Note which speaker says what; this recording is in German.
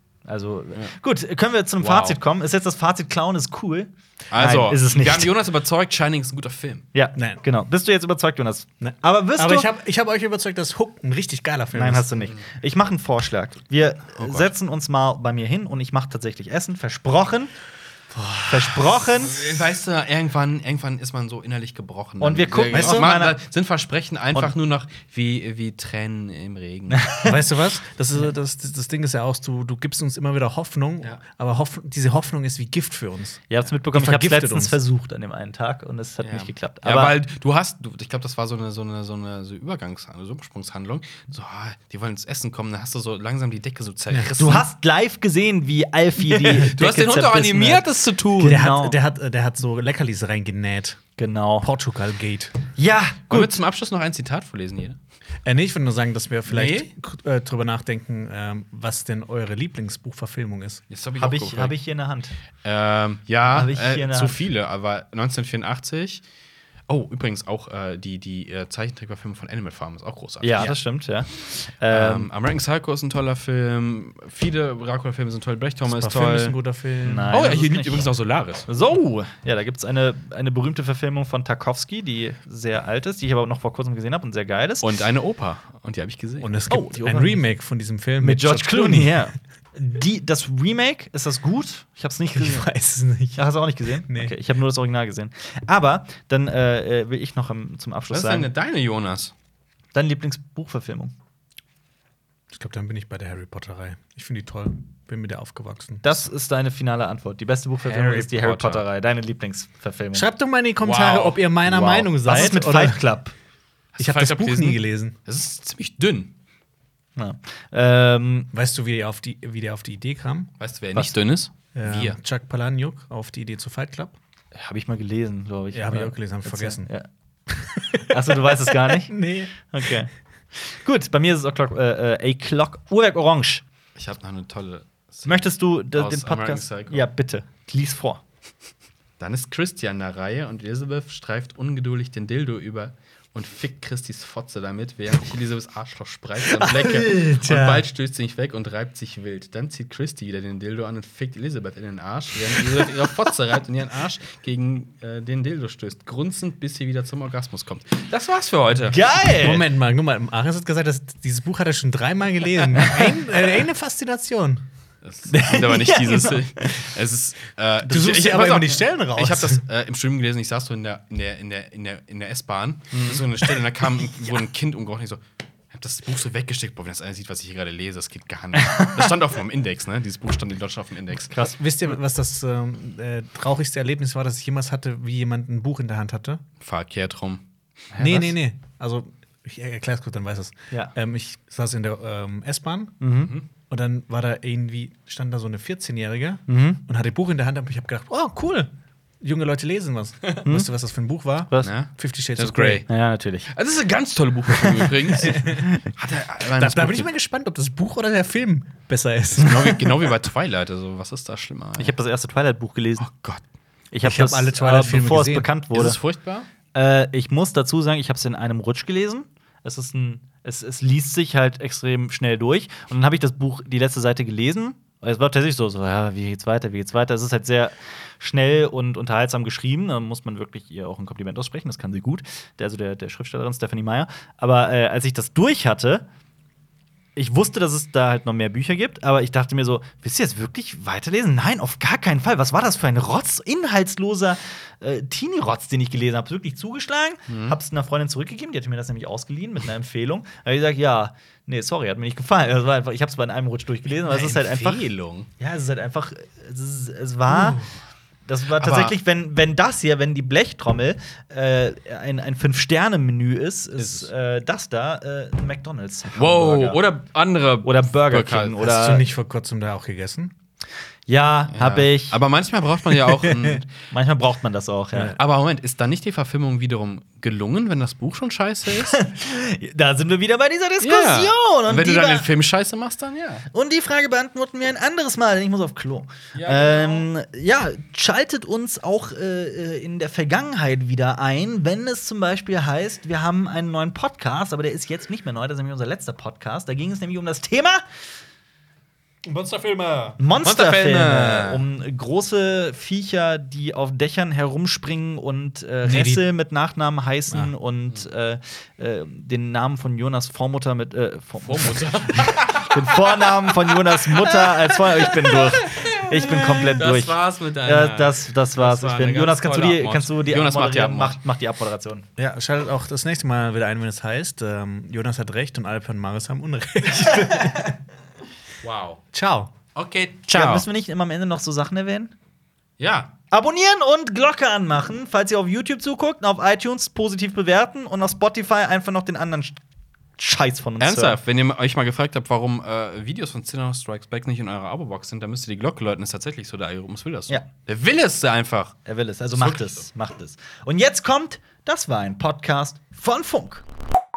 Speaker 1: Also, gut, können wir zum
Speaker 2: Wow.
Speaker 1: Fazit kommen? Ist jetzt das Fazit Clown ist cool?
Speaker 2: Also,
Speaker 1: Nein, ist es
Speaker 2: wir haben
Speaker 1: nicht.
Speaker 2: Jonas überzeugt, Shining ist ein guter Film.
Speaker 1: Ja,
Speaker 3: Nein.
Speaker 1: genau. Bist du jetzt überzeugt, Jonas?
Speaker 3: Nein.
Speaker 1: Aber wirst
Speaker 3: Ne, Aber
Speaker 1: du
Speaker 3: ich habe ich hab euch überzeugt, dass Hook ein richtig geiler Film
Speaker 1: Nein,
Speaker 3: ist.
Speaker 1: hast du nicht. Ich mache einen Vorschlag. Wir
Speaker 2: Oh Gott.
Speaker 1: setzen uns mal bei mir hin und ich mache tatsächlich Essen. Versprochen. Versprochen.
Speaker 2: Weißt du, irgendwann, irgendwann ist man so innerlich gebrochen.
Speaker 1: Und wir gucken
Speaker 2: Weißt
Speaker 3: auf
Speaker 2: du, man,
Speaker 1: meiner-
Speaker 2: da sind Versprechen einfach
Speaker 1: Und-
Speaker 2: nur noch wie, wie Tränen im Regen.
Speaker 3: Weißt du was? Das, ist, das, das, das Ding ist ja auch, du, du gibst uns immer wieder Hoffnung,
Speaker 2: Ja.
Speaker 3: aber Hoff, diese Hoffnung ist wie Gift für uns.
Speaker 1: Ihr habt es mitbekommen,
Speaker 3: Die
Speaker 1: ich habe
Speaker 3: vergiftet
Speaker 1: letztens
Speaker 3: uns.
Speaker 1: versucht an dem einen Tag und es hat nicht geklappt.
Speaker 2: ja, weil du hast, du, ich glaube, das war so eine, so eine, so eine so Übergangshandlung, so Übersprungshandlung. So, ah, die wollen ins Essen kommen, dann hast du so langsam die Decke so zerrissen.
Speaker 1: du hast live gesehen, wie Alfie die.
Speaker 2: du hast
Speaker 1: Decke
Speaker 2: den Hund auch
Speaker 1: zerbissen
Speaker 2: animiert,
Speaker 1: hat.
Speaker 2: das zu tun.
Speaker 1: Genau.
Speaker 2: Wollen
Speaker 3: Der, hat, der, hat, der hat so Leckerlis reingenäht.
Speaker 1: Genau.
Speaker 3: Portugal Gate.
Speaker 1: Ja,
Speaker 2: wir
Speaker 1: gut.
Speaker 2: zum Abschluss noch ein Zitat vorlesen, jeder?
Speaker 3: Äh, nee, ich würde nur sagen, dass wir vielleicht k- äh, drüber nachdenken, ähm, was denn eure Lieblingsbuchverfilmung ist.
Speaker 2: Jetzt hab
Speaker 1: Habe
Speaker 2: auch
Speaker 1: ich,
Speaker 2: geguckt.
Speaker 1: hab ich hier in der Hand.
Speaker 2: Ähm, ja,
Speaker 1: Hab ich hier in
Speaker 2: äh,
Speaker 1: der
Speaker 2: zu
Speaker 1: Hand.
Speaker 2: viele, aber 1984. Oh, übrigens auch äh, die, die äh, Zeichentrickverfilmung von Animal Farm ist auch großartig.
Speaker 1: Ja, das stimmt, ja. Ähm,
Speaker 2: Ähm, American Psycho ist ein toller Film. Viele Dracula-Filme sind toll. Brechthaumer ist
Speaker 3: Parfüm ist ein
Speaker 2: toll.
Speaker 3: guter Film.
Speaker 1: Nein.
Speaker 2: Oh, ja,
Speaker 1: das ist
Speaker 2: hier liegt
Speaker 1: nicht.
Speaker 2: übrigens noch Solaris.
Speaker 1: So, ja, da gibt es eine, eine berühmte Verfilmung von Tarkovsky, die sehr alt ist, die ich aber noch vor kurzem gesehen habe und sehr geil ist.
Speaker 2: Und eine Oper. Und die habe ich gesehen.
Speaker 3: Und es
Speaker 1: Oh,
Speaker 3: gibt
Speaker 1: die
Speaker 3: ein
Speaker 1: Ohren-
Speaker 3: Remake von diesem Film
Speaker 1: Mit George Clooney, ja. Die, das Remake, ist das gut? Ich hab's nicht gesehen.
Speaker 3: Ich weiß es nicht.
Speaker 1: Ach, hast du auch nicht gesehen?
Speaker 3: Nee.
Speaker 1: Okay, ich habe nur das Original gesehen. Aber dann äh, äh, will ich noch am- zum
Speaker 2: Was
Speaker 1: Abschluss
Speaker 2: ist denn
Speaker 1: sagen,
Speaker 2: eine- deine, Jonas?
Speaker 1: deine Lieblingsbuchverfilmung.
Speaker 3: Ich glaube, dann bin ich bei der Harry Potter-Reihe. Ich finde die toll. Bin mit der aufgewachsen.
Speaker 1: Das ist deine finale Antwort. Die beste Buchverfilmung
Speaker 2: Harry
Speaker 1: ist die Harry
Speaker 2: Potter.
Speaker 1: Potter-Reihe. Deine Lieblingsverfilmung.
Speaker 3: Schreibt doch mal in die Kommentare,
Speaker 2: Wow.
Speaker 3: ob ihr meiner
Speaker 2: Wow.
Speaker 3: Meinung seid.
Speaker 1: Was ist mit
Speaker 3: oder-
Speaker 1: Fight Club?
Speaker 3: Ich habe das
Speaker 2: Fight Club
Speaker 3: Buch nie gelesen.
Speaker 2: Das ist ziemlich dünn.
Speaker 1: Ja. Ähm,
Speaker 3: Weißt du, wie der auf die, wie der auf die Idee kam?
Speaker 2: Weißt du, wer
Speaker 1: Was?
Speaker 2: nicht dünn ist?
Speaker 3: Ähm,
Speaker 2: Wir.
Speaker 3: Chuck Palahniuk auf die Idee zu Fight Club.
Speaker 1: habe ich mal gelesen, glaube ich.
Speaker 3: Ja, hab ich auch gelesen, hab ich
Speaker 1: Erzähl-
Speaker 3: vergessen.
Speaker 1: Ja. Achso, du weißt es gar nicht?
Speaker 3: Nee.
Speaker 1: Okay. Gut, bei mir ist es O'Clock, äh, äh, A Clock, Uhrwerk Orange.
Speaker 2: Ich habe noch eine tolle. Szene.
Speaker 1: Möchtest du d-
Speaker 2: Aus
Speaker 1: den Podcast?
Speaker 2: American Psycho.
Speaker 1: Ja, bitte. Lies vor.
Speaker 2: Dann ist Christy an der Reihe und Elizabeth streift ungeduldig den Dildo über und fickt Christys Fotze damit, während ich Elizabeths Arschloch spreizt und lecke. Und
Speaker 3: Alter.
Speaker 2: bald stößt sie nicht weg und reibt sich wild. Dann zieht Christy wieder den Dildo an und fickt Elizabeth in den Arsch, während Elizabeth ihre Fotze reibt und ihren Arsch gegen äh, den Dildo stößt, grunzend, bis sie wieder zum Orgasmus kommt. Das war's für heute.
Speaker 3: Genau.
Speaker 1: Geil!
Speaker 3: Moment mal, guck mal, Ares hat gesagt, dass dieses Buch hat er schon dreimal gelesen. Ein, äh, eine Faszination.
Speaker 2: Das ist aber nicht
Speaker 1: Ja,
Speaker 2: dieses.
Speaker 1: genau.
Speaker 2: Es ist. Äh,
Speaker 3: Du suchst dir aber
Speaker 2: pass
Speaker 3: immer
Speaker 2: auf,
Speaker 3: die Stellen raus.
Speaker 2: Ich habe das äh, im Studium gelesen. Ich saß so in der in der in der in der, in der S-Bahn.
Speaker 3: Mhm.
Speaker 2: So eine Stelle, und da kam wurde ein Kind umgebracht. Und ich so. Ich hab das Buch so weggesteckt, boah, wenn das einer sieht, was ich hier gerade lese, das geht gar nicht. Das stand auch auf dem Index, ne? Dieses Buch stand in Deutschland auf dem Index.
Speaker 1: Krass.
Speaker 3: Wisst ihr, was das ähm, äh, traurigste Erlebnis war, das ich jemals hatte, wie jemand ein Buch in der Hand hatte?
Speaker 2: Verkehrt rum.
Speaker 3: nee,
Speaker 1: was?
Speaker 3: nee, nee. Also, ich erkläre es kurz, dann weiß es.
Speaker 1: Ja.
Speaker 3: Ähm, ich saß in der ähm, S-Bahn und dann war da irgendwie, stand da so eine 14-Jährige und hatte ein Buch in der Hand und ich habe gedacht, oh, cool, junge Leute lesen was. Weißt du, Mhm. was das für ein Buch war?
Speaker 1: Was?
Speaker 2: Ne?
Speaker 3: Fifty Shades
Speaker 2: Das
Speaker 3: of
Speaker 2: ist Grey.
Speaker 3: Grey.
Speaker 1: Ja, natürlich.
Speaker 2: Also, das ist ein ganz tolles Buch übrigens. Hat er,
Speaker 3: Da, da bin ich mal gespannt, ob das Buch oder der Film besser ist.
Speaker 2: genau, wie, genau wie bei Twilight, also was ist da schlimmer?
Speaker 1: Ich habe das erste Twilight-Buch gelesen.
Speaker 2: oh Gott.
Speaker 1: Ich habe
Speaker 3: Ich hab
Speaker 1: das, äh,
Speaker 3: alle Twilight-Filme
Speaker 1: bevor es
Speaker 3: gesehen.
Speaker 1: bekannt
Speaker 2: Ist
Speaker 1: wurde.
Speaker 2: es furchtbar?
Speaker 1: Äh, ich muss dazu sagen, ich habe es in einem Rutsch gelesen. Es ist ein, es, es liest sich halt extrem schnell durch. Und dann habe ich das Buch die letzte Seite gelesen. Und Es war tatsächlich so, so, ja, wie geht's weiter, wie geht's weiter. Es ist halt sehr schnell und unterhaltsam geschrieben. Da muss man wirklich ihr auch ein Kompliment aussprechen. Das kann sie gut. Der, also der, der Schriftstellerin Stephanie Meyer. Aber äh, als ich das durch hatte, ich wusste, dass es da halt noch mehr Bücher gibt, aber ich dachte mir so, willst du jetzt wirklich weiterlesen? Nein, auf gar keinen Fall. Was war das für ein Rotz, inhaltsloser äh, Teenie-Rotz, den ich gelesen habe? Wirklich zugeschlagen,
Speaker 2: Mhm.
Speaker 1: hab's einer Freundin zurückgegeben, die hatte mir das nämlich ausgeliehen mit einer Empfehlung. Da hab ich gesagt, ja, nee, sorry, hat mir nicht gefallen. Das war einfach, ich hab's bei einem Rutsch durchgelesen, aber es ist halt einfach.
Speaker 2: Empfehlung.
Speaker 1: Ja, es ist halt einfach, es, ist, es war. Das war
Speaker 2: Hm. Aber-
Speaker 1: tatsächlich, wenn, wenn das hier, wenn die Blechtrommel äh, ein, ein Fünf-Sterne-Menü ist, ist äh, das da äh, ein McDonalds.
Speaker 2: Wow,
Speaker 1: Hamburger.
Speaker 2: oder andere.
Speaker 1: Oder Burger King.
Speaker 2: Burger.
Speaker 1: Oder
Speaker 3: Hast du nicht vor kurzem da auch gegessen?
Speaker 1: ja, hab ich.
Speaker 2: Aber manchmal braucht man ja auch ein.
Speaker 1: Manchmal braucht man das auch, ja.
Speaker 2: Aber Moment, ist dann nicht die Verfilmung wiederum gelungen, wenn das Buch schon scheiße ist?
Speaker 1: Da sind wir wieder bei dieser Diskussion.
Speaker 2: Ja. Und wenn du
Speaker 1: die
Speaker 2: dann
Speaker 1: war-
Speaker 2: den Film scheiße machst, dann ja.
Speaker 1: Und die Frage beantworten wir ein anderes Mal, denn ich muss auf Klo.
Speaker 2: Ja,
Speaker 1: ähm, ja schaltet uns auch äh, äh, in der Vergangenheit wieder ein, wenn es zum Beispiel heißt, wir haben einen neuen Podcast, aber der ist jetzt nicht mehr neu, das ist nämlich unser letzter Podcast. Da ging es nämlich um das Thema
Speaker 3: Monsterfilme.
Speaker 1: Monsterfilme.
Speaker 2: Monsterfilme.
Speaker 1: Um große Viecher, die auf Dächern herumspringen und äh,
Speaker 3: Nee, die-
Speaker 1: Ressel mit Nachnamen heißen und
Speaker 2: Hm.
Speaker 1: äh, äh, den Namen von Jonas Vormutter mit äh, Vor- den Vornamen von Jonas Mutter als Vor Ich bin durch. Ich bin komplett durch.
Speaker 2: mit
Speaker 1: Ja, das, das war's.
Speaker 2: war
Speaker 1: ich bin,
Speaker 2: eine
Speaker 1: Jonas,
Speaker 2: ganz
Speaker 1: kannst du,
Speaker 2: tolle
Speaker 1: die,
Speaker 2: Abmod.
Speaker 1: kannst du die
Speaker 2: Jonas macht die
Speaker 1: abmoderieren?
Speaker 2: Abmod.
Speaker 1: Macht, macht die Abmoderation.
Speaker 3: Ja, schaltet auch das nächste Mal wieder ein, wenn es heißt, ähm, Jonas hat recht und Alper und Maris haben Unrecht.
Speaker 2: Wow.
Speaker 3: Ciao.
Speaker 2: Okay,
Speaker 1: Ja,
Speaker 2: ciao.
Speaker 1: müssen wir nicht immer am Ende noch so Sachen erwähnen?
Speaker 2: Ja.
Speaker 1: Abonnieren und Glocke anmachen, falls ihr auf YouTube zuguckt, auf iTunes positiv bewerten und auf Spotify einfach noch den anderen Sch- Scheiß von uns
Speaker 2: Ernsthaft, wenn ihr euch mal gefragt habt, warum äh, Videos von Cinema Strikes Back nicht in eurer Abo-Box sind, dann müsst ihr die Glocke läuten. Ist tatsächlich so, der Algorithmus will das. so.
Speaker 1: Ja.
Speaker 2: Der will es einfach.
Speaker 1: hören. Er will es, also
Speaker 2: Ist
Speaker 1: macht
Speaker 2: wirklich
Speaker 1: es, macht es. Und jetzt kommt, das war ein Podcast von Funk.